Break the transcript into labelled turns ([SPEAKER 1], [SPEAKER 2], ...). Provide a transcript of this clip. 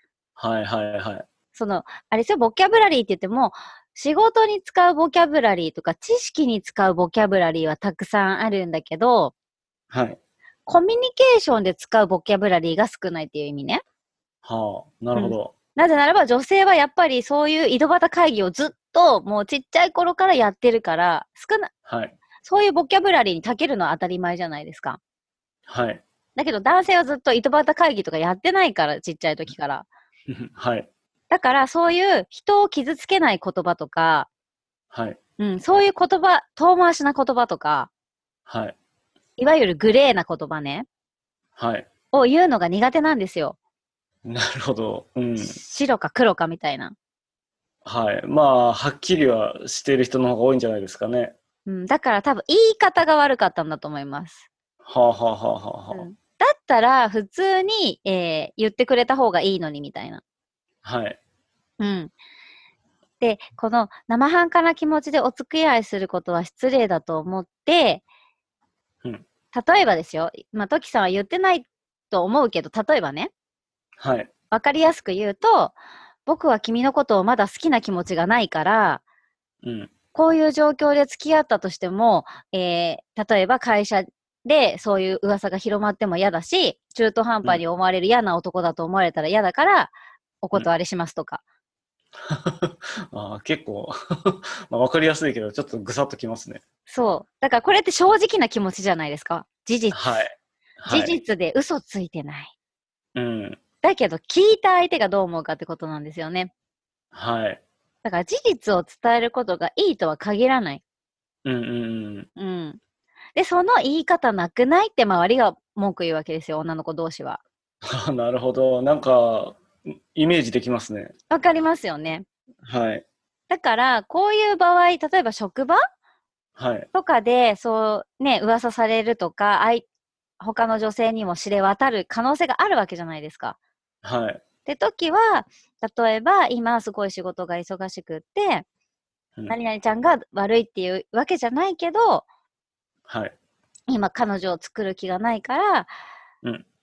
[SPEAKER 1] はいはいはい。
[SPEAKER 2] その、あれですよ、ボキャブラリーって言っても、仕事に使うボキャブラリーとか、知識に使うボキャブラリーはたくさんあるんだけど、
[SPEAKER 1] はい。
[SPEAKER 2] コミュニケーションで使うボキャブラリーが少ないっていう意味ね。
[SPEAKER 1] はあ。なるほど。
[SPEAKER 2] なぜならば女性はやっぱりそういう井戸端会議をずっともうちっちゃい頃からやってるから、少な、
[SPEAKER 1] はい。
[SPEAKER 2] そういうボキャブラリーに長けるのは当たり前じゃないですか。
[SPEAKER 1] はい。
[SPEAKER 2] だけど男性はずっと井戸端会議とかやってないから、ちっちゃい時から。
[SPEAKER 1] はい。
[SPEAKER 2] だだからそういう人を傷つけない言葉とか、
[SPEAKER 1] はい。
[SPEAKER 2] うん、そういう言葉、遠回しな言葉とか、
[SPEAKER 1] はい。
[SPEAKER 2] いわゆるグレーな言葉ね、
[SPEAKER 1] はい。
[SPEAKER 2] を言うのが苦手なんですよ。
[SPEAKER 1] なるほど。うん。
[SPEAKER 2] 白か黒かみたいな。
[SPEAKER 1] はい。まあ、はっきりはしてる人の方が多いんじゃないですかね。
[SPEAKER 2] うん、だから多分言い方が悪かったんだと思います。
[SPEAKER 1] はあ、はあはあはあはあ
[SPEAKER 2] うんだったら普通に、えー言ってくれた方がいいのにみたいな。
[SPEAKER 1] はい。
[SPEAKER 2] うん。で、この生半可な気持ちでお付き合いすることは失礼だと思って、
[SPEAKER 1] うん
[SPEAKER 2] 例えばですよ、まあ、トキさんは言ってないと思うけど、例えばね、
[SPEAKER 1] はい。
[SPEAKER 2] わかりやすく言うと、僕は君のことをまだ好きな気持ちがないから、
[SPEAKER 1] うん。
[SPEAKER 2] こういう状況で付き合ったとしても、えー例えば会社でそういう噂が広まっても嫌だし、中途半端に思われる嫌な男だと思われたら嫌だから、お断りしますとか。
[SPEAKER 1] あー結構、 まあ、わかりやすいけど、ちょっとぐさっときますね。
[SPEAKER 2] そう。だからこれって正直な気持ちじゃないですか。事実。
[SPEAKER 1] はい。はい、
[SPEAKER 2] 事実で嘘ついてない。
[SPEAKER 1] うん。
[SPEAKER 2] だけど聞いた相手がどう思うかってことなんですよね。
[SPEAKER 1] はい。
[SPEAKER 2] だから事実を伝えることがいいとは限らない。
[SPEAKER 1] うんうんうん。
[SPEAKER 2] うん。で、その言い方なくないって周りが文句言うわけですよ。女の子同士は。
[SPEAKER 1] あなるほど。なん か、イメージできますね。
[SPEAKER 2] わかりますよね。
[SPEAKER 1] はい。
[SPEAKER 2] だから、こういう場合、例えば職場
[SPEAKER 1] はい。
[SPEAKER 2] とかで、そう、ね、噂されるとか、あい他の女性にも知れ渡る可能性があるわけじゃないですか。
[SPEAKER 1] はい。
[SPEAKER 2] って時は、例えば今すごい仕事が忙しくって、
[SPEAKER 1] うん
[SPEAKER 2] 何々ちゃんが悪いっていうわけじゃないけど、
[SPEAKER 1] はい。
[SPEAKER 2] 今彼女を作る気がないから、
[SPEAKER 1] うん